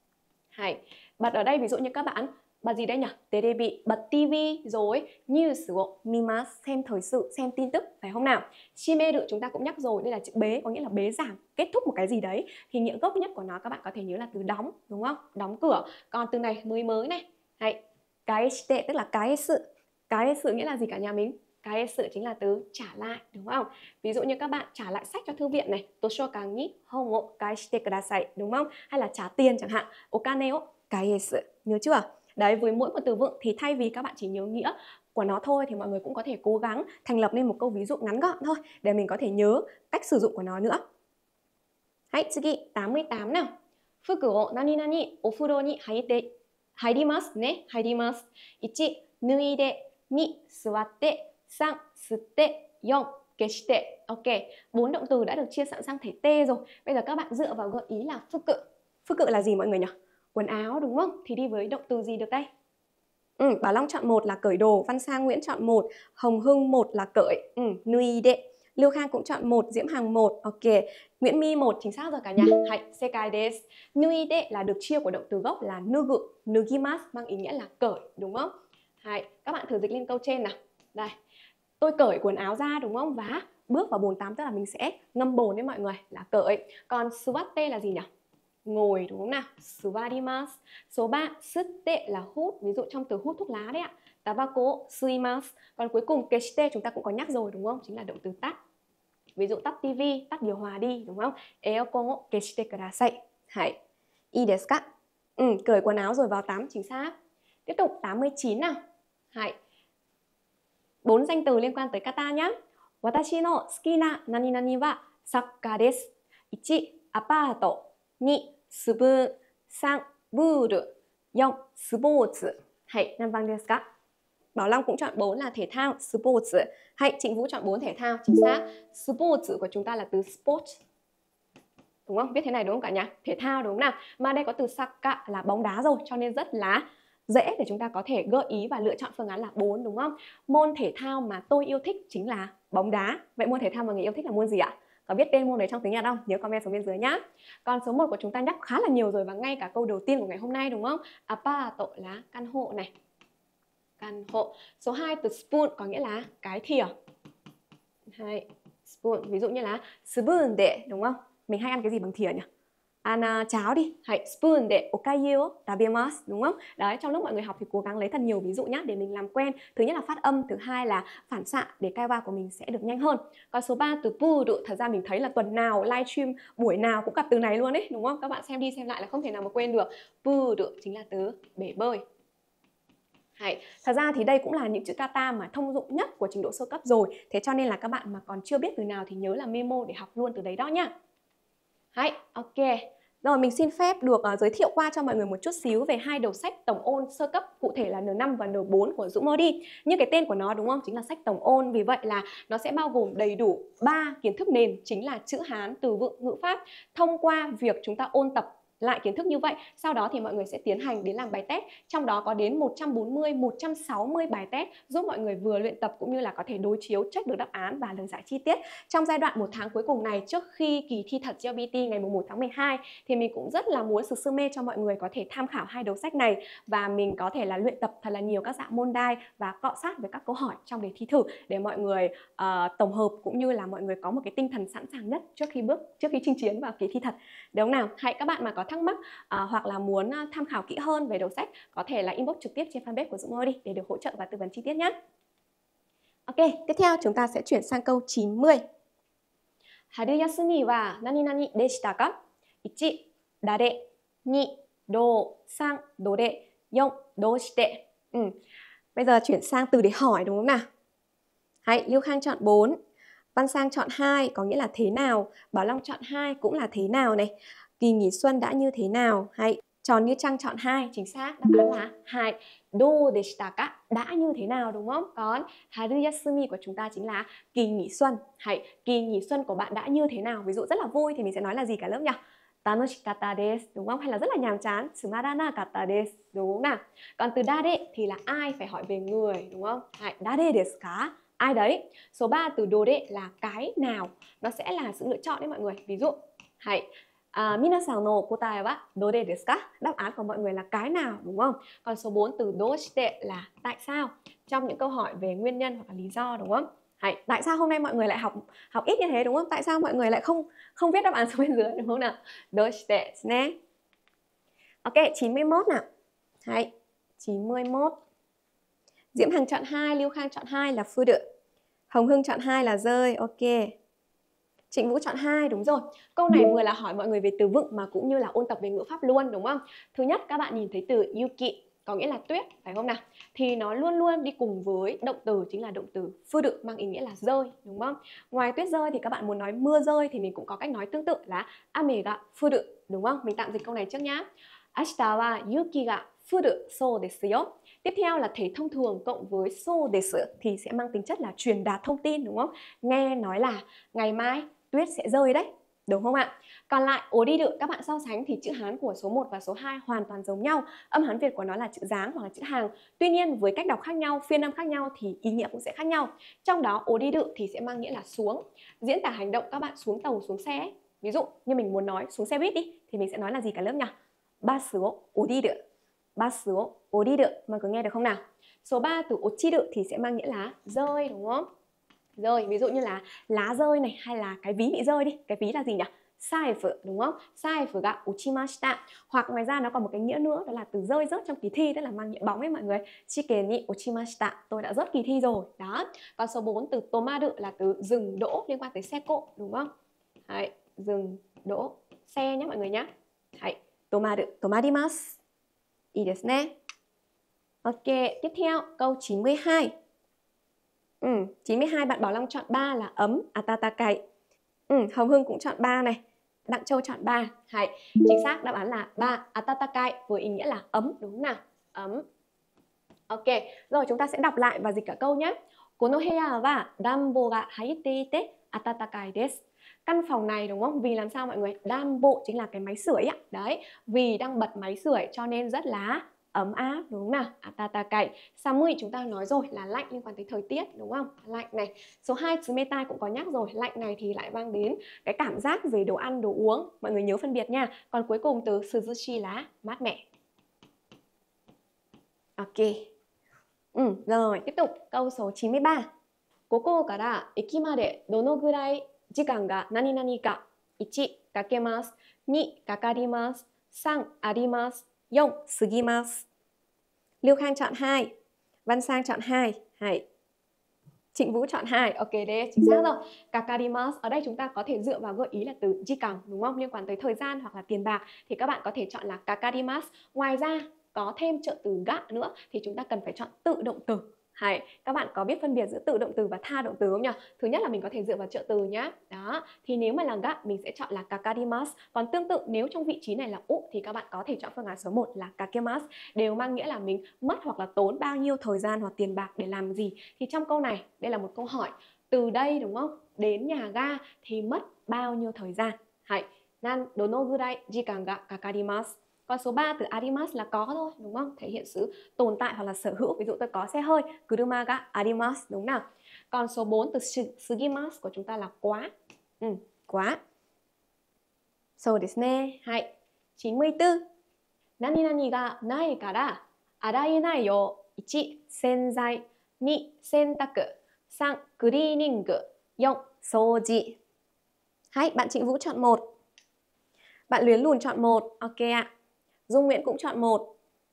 Hay, bật ở đây ví dụ như các bạn bật gì đây nhỉ? Terebi, bật tivi rồi news, mimas, xem thời sự, xem tin tức, phải không nào? Shimeru chúng ta cũng nhắc rồi, đây là chữ bế, có nghĩa là bế giảm kết thúc một cái gì đấy. Thì nghĩa gốc nhất của nó các bạn có thể nhớ là từ đóng, đúng không? Đóng cửa. Còn từ này mới mới này, hay cái tệ tức là cái sự, cái sự nghĩa là gì cả nhà mình? cái sự chính là từ trả lại đúng không? Ví dụ như các bạn trả lại sách cho thư viện này, tosho càng nhí homo cái shite kudasai đúng không? Hay là trả tiền chẳng hạn, okane o cái sự nhớ chưa? Đấy, với mỗi một từ vựng thì thay vì các bạn chỉ nhớ nghĩa của nó thôi thì mọi người cũng có thể cố gắng thành lập nên một câu ví dụ ngắn gọn thôi để mình có thể nhớ cách sử dụng của nó nữa. Hãy tsugi 88 nào. Fuku o nani nani o furo ni haite 入りますね。入ります。1、脱いで、2、座って、3、吸って、4、cái tệ ok bốn động từ đã được chia sẵn sang thể t rồi。bây giờ các bạn dựa vào gợi ý là phức cự。phức cự là gì mọi người nhỉ? Quần áo đúng không? Thì đi với động từ gì được đây? Ừ, bà long chọn một là cởi đồ văn sang nguyễn chọn một hồng hưng một là cởi. Ừ, nui đệ lưu khang cũng chọn một diễm hằng một. Ok. Nguyễn My một chính xác rồi cả nhà. Hãy sekai desu. Nui de là được chia của động từ gốc là nugu, nugimas mang ý nghĩa là cởi đúng không? Hãy các bạn thử dịch lên câu trên nào. Đây. Tôi cởi quần áo ra đúng không? Và bước vào bồn tắm tức là mình sẽ ngâm bồn đấy mọi người là cởi. Còn suwatte là gì nhỉ? ngồi đúng không nào? Suwarimas. Số 3, sutte là hút, ví dụ trong từ hút thuốc lá đấy ạ. Tabako, suimas. Còn cuối cùng keshite chúng ta cũng có nhắc rồi đúng không? Chính là động từ tắt ví dụ tắt tivi tắt điều hòa đi đúng không? Eokon wo keshite kudasai. Hai. y desu ka? Ừ, cởi quần áo rồi vào tắm chính xác. Tiếp tục 89 nào. Hai. bốn danh từ liên quan tới kata nhá. Watashi no suki na nani nani wa sakka desu. 1 apato 2 subu 3ブール4スポーツはい何番ですか Bảo Long cũng chọn 4 là thể thao, sports. Hay, Trịnh Vũ chọn 4 thể thao, chính xác. Sports của chúng ta là từ sport. Đúng không? Viết thế này đúng không cả nhà? Thể thao đúng không nào? Mà đây có từ saka là bóng đá rồi, cho nên rất là dễ để chúng ta có thể gợi ý và lựa chọn phương án là 4 đúng không? Môn thể thao mà tôi yêu thích chính là bóng đá. Vậy môn thể thao mà người yêu thích là môn gì ạ? Có biết tên môn đấy trong tiếng Nhật không? Nhớ comment xuống bên dưới nhá. Còn số 1 của chúng ta nhắc khá là nhiều rồi và ngay cả câu đầu tiên của ngày hôm nay đúng không? Apato là căn hộ này. Căn hộ. Số 2 từ spoon có nghĩa là cái thìa. Hai, spoon ví dụ như là spoon để đúng không? Mình hay ăn cái gì bằng thìa nhỉ? ăn uh, cháo đi hãy spoon để okayu tabemas đúng không đấy trong lúc mọi người học thì cố gắng lấy thật nhiều ví dụ nhé để mình làm quen thứ nhất là phát âm thứ hai là phản xạ để kaiwa của mình sẽ được nhanh hơn còn số 3 từ puru thật ra mình thấy là tuần nào livestream buổi nào cũng gặp từ này luôn đấy đúng không các bạn xem đi xem lại là không thể nào mà quên được puru chính là từ bể bơi hay. Thật ra thì đây cũng là những chữ kata mà thông dụng nhất của trình độ sơ cấp rồi Thế cho nên là các bạn mà còn chưa biết từ nào thì nhớ là memo để học luôn từ đấy đó nhá Hay, ok rồi mình xin phép được uh, giới thiệu qua cho mọi người một chút xíu về hai đầu sách tổng ôn sơ cấp cụ thể là N5 và N4 của Dũng Modi. Như cái tên của nó đúng không? Chính là sách tổng ôn vì vậy là nó sẽ bao gồm đầy đủ ba kiến thức nền chính là chữ Hán, từ vựng, ngữ pháp thông qua việc chúng ta ôn tập lại kiến thức như vậy. Sau đó thì mọi người sẽ tiến hành đến làm bài test. Trong đó có đến 140, 160 bài test giúp mọi người vừa luyện tập cũng như là có thể đối chiếu check được đáp án và lời giải chi tiết. Trong giai đoạn một tháng cuối cùng này trước khi kỳ thi thật GLBT ngày 1 tháng 12 thì mình cũng rất là muốn sự sư mê cho mọi người có thể tham khảo hai đầu sách này và mình có thể là luyện tập thật là nhiều các dạng môn đai và cọ sát với các câu hỏi trong đề thi thử để mọi người uh, tổng hợp cũng như là mọi người có một cái tinh thần sẵn sàng nhất trước khi bước trước khi chinh chiến vào kỳ thi thật. Đúng nào, hãy các bạn mà có thắc mắc à, hoặc là muốn ờ, tham khảo kỹ hơn về đầu sách có thể là inbox trực tiếp trên fanpage của Dũng Ngôi đi để được hỗ trợ và tư vấn chi tiết nhé. Ok, tiếp theo chúng ta sẽ chuyển sang câu 90. Haru yasumi wa nani nani deshita ka? 1. Dare 2. Do 3. Dore 4. Doshite ừ. Bây giờ chuyển sang từ để hỏi đúng không nào? Hãy Lưu Khang chọn 4 Văn Sang chọn 2 có nghĩa là thế nào. Bảo Long chọn 2 cũng là thế nào này. Kỳ nghỉ xuân đã như thế nào? Hay tròn như trăng chọn 2 chính xác, đáp án là 2 do deshita ka đã như thế nào đúng không? Còn haruyasumi của chúng ta chính là kỳ nghỉ xuân. Hay kỳ nghỉ xuân của bạn đã như thế nào? Ví dụ rất là vui thì mình sẽ nói là gì cả lớp nhỉ? Tanoshikata desu đúng không? Hay là rất là nhàm chán? Sumaranakata desu đúng không nào? Còn từ dare thì là ai phải hỏi về người, đúng không? Hay dare desu ka ai đấy số 3 từ dore là cái nào nó sẽ là sự lựa chọn đấy mọi người ví dụ hãy À, minasan no kotae wa dore desu ka? Đáp án của mọi người là cái nào đúng không? Còn số 4 từ doshite là tại sao? Trong những câu hỏi về nguyên nhân hoặc là lý do đúng không? Hãy tại sao hôm nay mọi người lại học học ít như thế đúng không? Tại sao mọi người lại không không viết đáp án xuống bên dưới đúng không nào? Doshite ne. Ok, 91 nào. Hãy 91. Diễm Hằng chọn 2, Lưu Khang chọn 2 là phu đự. Hồng Hưng chọn 2 là rơi. Ok. Trịnh Vũ chọn 2 đúng rồi. Câu này vừa là hỏi mọi người về từ vựng mà cũng như là ôn tập về ngữ pháp luôn đúng không? Thứ nhất các bạn nhìn thấy từ yuki có nghĩa là tuyết phải không nào? Thì nó luôn luôn đi cùng với động từ chính là động từ phư đự mang ý nghĩa là rơi đúng không? Ngoài tuyết rơi thì các bạn muốn nói mưa rơi thì mình cũng có cách nói tương tự là ame ga phư đự đúng không? Mình tạm dịch câu này trước nhá. Ashita wa yuki ga phuru so desu yo. Tiếp theo là thể thông thường cộng với so sự thì sẽ mang tính chất là truyền đạt thông tin đúng không? Nghe nói là ngày mai tuyết sẽ rơi đấy đúng không ạ? Còn lại ố đi được các bạn so sánh thì chữ Hán của số 1 và số 2 hoàn toàn giống nhau. Âm Hán Việt của nó là chữ dáng hoặc là chữ hàng. Tuy nhiên với cách đọc khác nhau, phiên âm khác nhau thì ý nghĩa cũng sẽ khác nhau. Trong đó ố đi được thì sẽ mang nghĩa là xuống. Diễn tả hành động các bạn xuống tàu, xuống xe. Ví dụ như mình muốn nói xuống xe buýt đi thì mình sẽ nói là gì cả lớp nhỉ? Ba số ố đi được. Ba số đi được. Mọi người nghe được không nào? Số 3 từ ố được thì sẽ mang nghĩa là rơi đúng không? rơi ví dụ như là lá rơi này hay là cái ví bị rơi đi. Cái ví là gì nhỉ? Saifu đúng không? Saifu ga uchimashita. Hoặc ngoài ra nó còn một cái nghĩa nữa đó là từ rơi rớt trong kỳ thi tức là mang nghĩa bóng ấy mọi người. Shike ni uchimashita. Tôi đã rớt kỳ thi rồi. Đó. Còn số 4 từ tomaru là từ dừng đỗ liên quan tới xe cộ đúng không? Đấy, dừng đỗ xe nhé mọi người nhé. Đấy, tomaru. Tomarimasu. いいですね。Ok, tiếp theo câu 92. Ừ, 92 bạn Bảo Long chọn 3 là ấm, atatakai. Ừ, Hồng Hưng cũng chọn 3 này. Đặng Châu chọn 3. Hay, chính xác đáp án là 3 atatakai với ý nghĩa là ấm đúng không nào? Ấm. Ok, rồi chúng ta sẽ đọc lại và dịch cả câu nhé. この部屋は暖房が入っていて暖かいです。căn phòng này đúng không? Vì làm sao mọi người? Đam bộ chính là cái máy sưởi ạ đấy vì đang bật máy sưởi cho nên rất là ấm áp đúng không nào? À, Atata cày. Samui chúng ta nói rồi là lạnh liên quan tới thời tiết đúng không? Lạnh này số 2 tsumetai cũng có nhắc rồi. Lạnh này thì lại mang đến cái cảm giác về đồ ăn đồ uống. Mọi người nhớ phân biệt nha. Còn cuối cùng từ suzushi là mát mẻ. Ok. Ừ, rồi tiếp tục. Câu số 93ここから駅までどのぐらい時間が何々か。1、かけます。2、かかります。3、あります。4, 過ぎ mas. Liêu Khang chọn 2. Văn Sang chọn 2. hai, Trịnh Vũ chọn 2. Ok đấy, chính xác rồi. Kakarimas. Ở đây chúng ta có thể dựa vào gợi ý là từ jikang đúng không? Liên quan tới thời gian hoặc là tiền bạc thì các bạn có thể chọn là kakarimas. Ngoài ra có thêm trợ từ ga nữa thì chúng ta cần phải chọn tự động từ hay các bạn có biết phân biệt giữa tự động từ và tha động từ không nhỉ? Thứ nhất là mình có thể dựa vào trợ từ nhá. Đó. Thì nếu mà là ga mình sẽ chọn là kakadimas. Còn tương tự nếu trong vị trí này là u thì các bạn có thể chọn phương án số 1 là kakemas. Đều mang nghĩa là mình mất hoặc là tốn bao nhiêu thời gian hoặc tiền bạc để làm gì. Thì trong câu này, đây là một câu hỏi. Từ đây đúng không? Đến nhà ga thì mất bao nhiêu thời gian? Hay. Nan dono gurai jikan ga kakarimasu còn số 3 từ arimas là có thôi đúng không? Thể hiện sự tồn tại hoặc là sở hữu ví dụ tôi có xe hơi kuruma ga arimas đúng nào? Còn số 4 từ sugimas của chúng ta là quá. Ừ, quá. So desne hai 94 nani nani ga nai kara? Araenai yo. 1洗剤2洗濯3クリーニング4掃除はい、bạn Trịnh Vũ chọn một. Bạn Luyến Lùn chọn một. Ok ạ. Dung Nguyễn cũng chọn một.